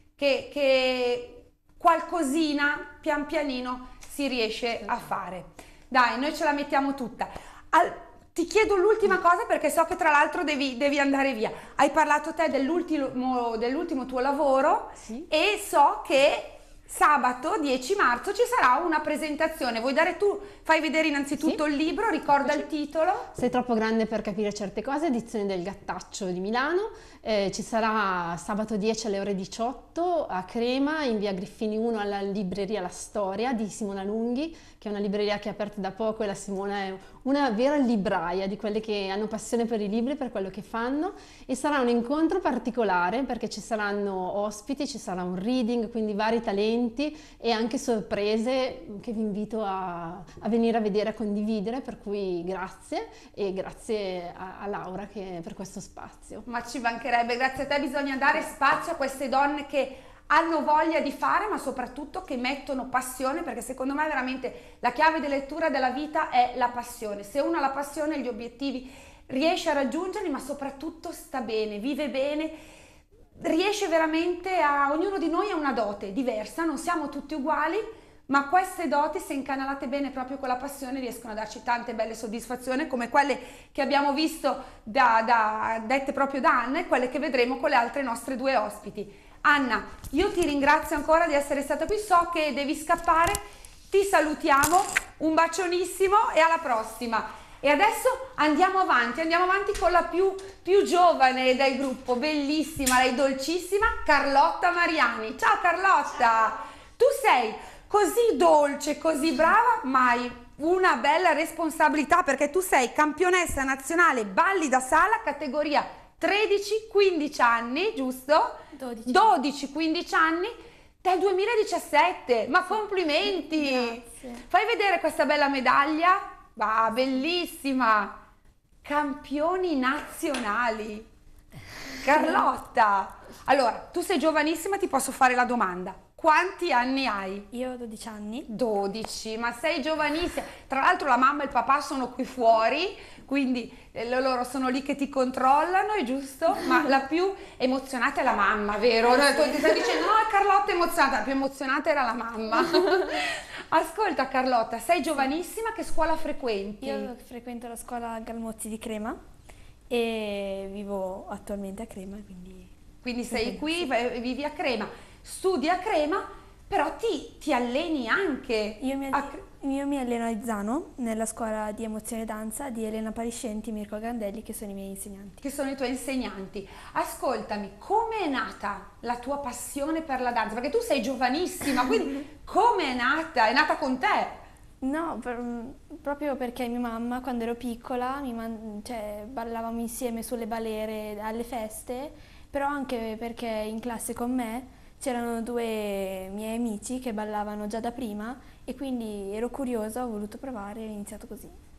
che, che qualcosina pian pianino si riesce a fare. Dai, noi ce la mettiamo tutta. Al, ti chiedo l'ultima cosa perché so che tra l'altro devi, devi andare via. Hai parlato te dell'ultimo, dell'ultimo tuo lavoro sì. e so che Sabato 10 marzo ci sarà una presentazione. Vuoi dare tu? Fai vedere innanzitutto sì. il libro, ricorda il titolo. Sei troppo grande per capire certe cose, edizione del Gattaccio di Milano. Eh, ci sarà sabato 10 alle ore 18 a Crema, in via Griffini 1 alla libreria La Storia di Simona Lunghi, che è una libreria che è aperta da poco e la Simona è una vera libraia di quelle che hanno passione per i libri, per quello che fanno. E sarà un incontro particolare perché ci saranno ospiti, ci sarà un reading, quindi vari talenti e anche sorprese che vi invito a, a venire a vedere, a condividere, per cui grazie e grazie a, a Laura per questo spazio. Ma ci mancherebbe grazie a te bisogna dare spazio a queste donne che hanno voglia di fare, ma soprattutto che mettono passione, perché secondo me veramente la chiave di lettura della vita è la passione. Se uno ha la passione, gli obiettivi riesce a raggiungerli, ma soprattutto sta bene, vive bene, riesce veramente a... ognuno di noi ha una dote diversa, non siamo tutti uguali, ma queste doti, se incanalate bene proprio con la passione, riescono a darci tante belle soddisfazioni, come quelle che abbiamo visto da, da, dette proprio da Anna e quelle che vedremo con le altre nostre due ospiti. Anna, io ti ringrazio ancora di essere stata qui, so che devi scappare, ti salutiamo, un bacionissimo e alla prossima. E adesso andiamo avanti, andiamo avanti con la più, più giovane del gruppo, bellissima, lei dolcissima, Carlotta Mariani. Ciao Carlotta, tu sei così dolce, così brava, ma hai una bella responsabilità perché tu sei campionessa nazionale balli da sala categoria 13-15 anni, giusto? 12-15 anni del 2017. Ma complimenti! Grazie. Fai vedere questa bella medaglia? Va, bellissima! Campioni nazionali. Carlotta! Allora, tu sei giovanissima, ti posso fare la domanda. Quanti anni hai? Io ho 12 anni. 12, ma sei giovanissima. Tra l'altro la mamma e il papà sono qui fuori, quindi eh, loro sono lì che ti controllano, è giusto? Ma la più emozionata è la mamma, vero? No, tu ti stai dicendo no, è Carlotta emozionata, la più emozionata era la mamma. Ascolta Carlotta, sei giovanissima, che scuola frequenti? Io frequento la scuola Galmozzi di Crema e vivo attualmente a Crema, quindi... Quindi sei qui, vivi a Crema studi a Crema, però ti, ti alleni anche. Io mi, a... io mi, alleno a Zano, nella scuola di emozione danza di Elena Pariscenti e Mirko Gandelli, che sono i miei insegnanti. Che sono i tuoi insegnanti. Ascoltami, come è nata la tua passione per la danza? Perché tu sei giovanissima, quindi come è nata? È nata con te? No, per, proprio perché mia mamma quando ero piccola man, cioè, ballavamo insieme sulle balere alle feste, però anche perché in classe con me c'erano due miei amici che ballavano già da prima e quindi ero curiosa, ho voluto provare e ho iniziato così.